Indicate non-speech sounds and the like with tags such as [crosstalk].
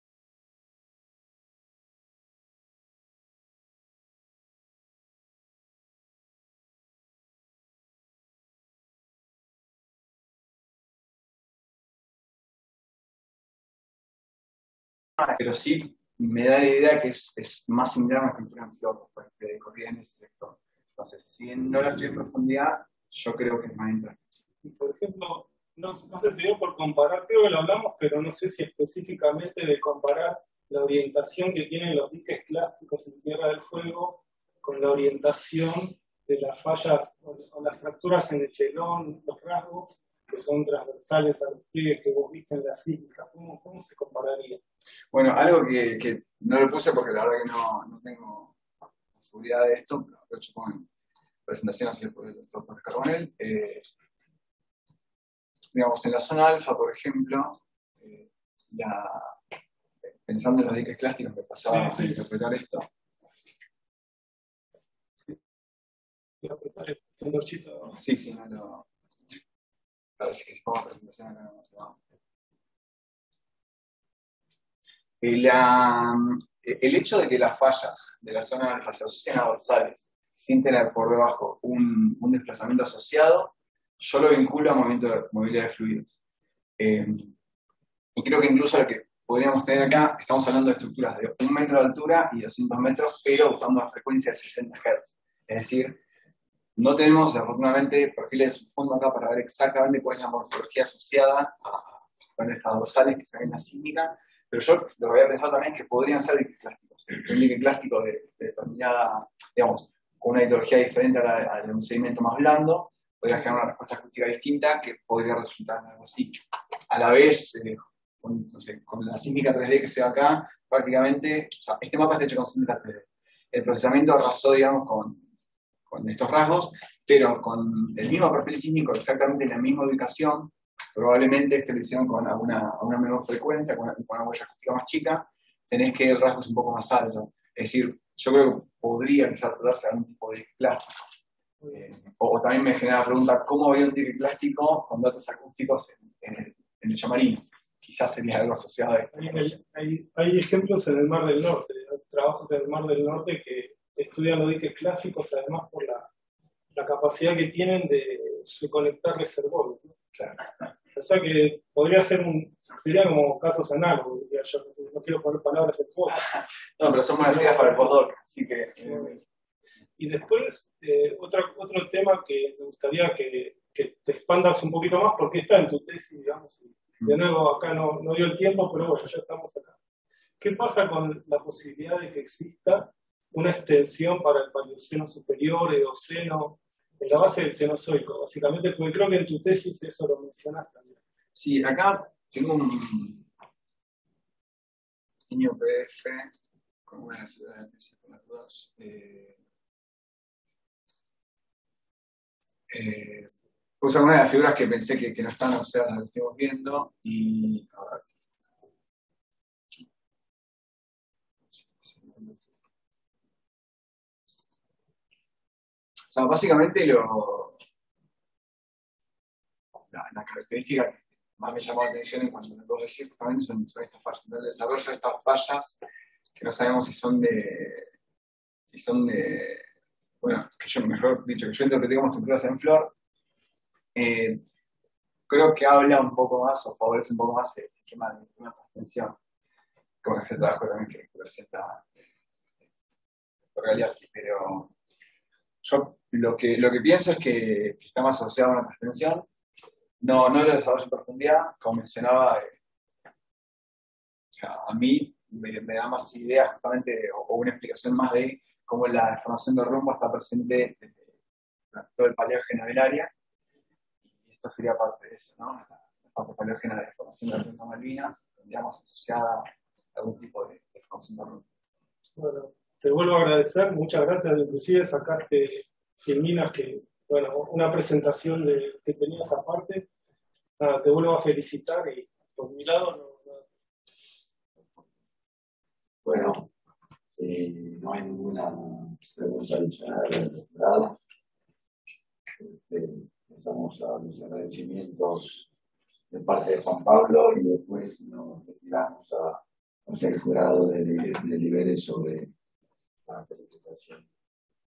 pero sí me da la idea que es, es más similar a una estructura en flor, pues, corrida en ese sector. Entonces, si no la estoy en profundidad, yo creo que es más Y por ejemplo, no, no se te dio por comparar, creo que lo hablamos, pero no sé si específicamente de comparar la orientación que tienen los diques clásicos en Tierra del Fuego con la orientación de las fallas o, las fracturas en el chelón, los rasgos que son transversales a los pliegues que vos viste en la sísmica. ¿Cómo, ¿Cómo se compararía? Bueno, algo que, que, no lo puse porque la verdad que no, no tengo seguridad de esto, pero lo he hecho con presentación así por el doctor Carbonel. Eh, digamos, en la zona alfa, por ejemplo, eh, pensando en los diques clásicos que pasaban sí, a interpretar esto. Sí, sí, no lo. Presentación se va. el hecho de que las fallas de la zona alfa se asocien a dorsales sin tener por debajo un, un desplazamiento asociado, yo lo vinculo a movimiento de movilidad de fluidos. Eh, y creo que incluso lo que podríamos tener acá, estamos hablando de estructuras de un metro de altura y 200 metros, pero usando una frecuencia de 60 Hz. Es decir, no tenemos afortunadamente perfiles de subfondo acá para ver exactamente cuál es la morfología asociada a, estas dorsales que se ven en la sísmica, pero yo lo había pensado también que podrían ser clásticos. Un dique clástico de, determinada, digamos, con una ideología diferente a de un sedimento más blando, podría generar una respuesta acústica distinta que podría resultar algo así. A la vez, eh, con, no sé, con, la sísmica 3D que se ve acá, prácticamente, o sea, este mapa está hecho con sísmica 3D. El procesamiento arrasó, digamos, con, con estos rasgos, pero con el mismo perfil sísmico, exactamente en la misma ubicación, probablemente esta lo con una, una menor frecuencia, con una, huella acústica más chica, tenés que el rasgo es un poco más alto. Es decir, yo creo que podría quizás tratarse de algún tipo de plástico. Eh, o, también me genera la pregunta, ¿cómo había un dique plástico con datos acústicos en, el, en el Quizás sería algo asociado a esto. Hay, hay, ejemplos en el Mar del Norte, trabajos en el Mar del Norte que estudian los diques clásicos, además por la, la capacidad que tienen de, de conectar reservorios. Claro. O sea que podría ser un, sería como casos análogos, yo, no quiero poner palabras en [laughs] No, pero son más para el postdoc, así que... Eh. Y después, eh, otro, otro tema que me gustaría que, que, te expandas un poquito más, porque está en tu tesis, digamos, y de nuevo acá no, no dio el tiempo, pero bueno, ya estamos acá. ¿Qué pasa con la posibilidad de que exista una extensión para el paleoceno superior, eoceno, en la base del cenozoico, básicamente, porque creo que en tu tesis eso lo mencionaste también. Sí, acá tengo un pequeño PDF con una de las dudas. Eh, eh, puse algunas de las figuras que pensé que, que no están o sea, las estamos viendo y ahora O básicamente lo, la, característica que más me llamó la atención en cuanto a que decir justamente son, estas fallas. El desarrollo de estas fallas que no sabemos si son de, si son de, bueno, que yo, mejor dicho, que yo interpreté como estructuras en flor, eh, creo que habla un poco más o favorece un poco más el esquema de una extensión, como este trabajo también que presenta Galeazzi, pero yo lo que, lo que pienso es que, está más asociado a una extensión, no, no lo desarrollo en profundidad, como mencionaba, eh, a mí me, da más ideas justamente o, una explicación más de cómo la información de rumbo está presente en todo el paleógeno del área. Y esto sería parte de eso, ¿no? La fase paleógena de formación de rumbo Malvinas, tendríamos asociada a algún tipo de, de formación de rumbo. Te vuelvo a agradecer, muchas gracias, inclusive sacaste filminas que, bueno, una presentación de, que tenías aparte. Nada, te vuelvo a felicitar y por mi lado no, Bueno, eh, no hay ninguna pregunta adicional doctorado. Este, empezamos a los agradecimientos de parte de Juan Pablo y después nos retiramos a hacer el jurado de, de, sobre la felicitación.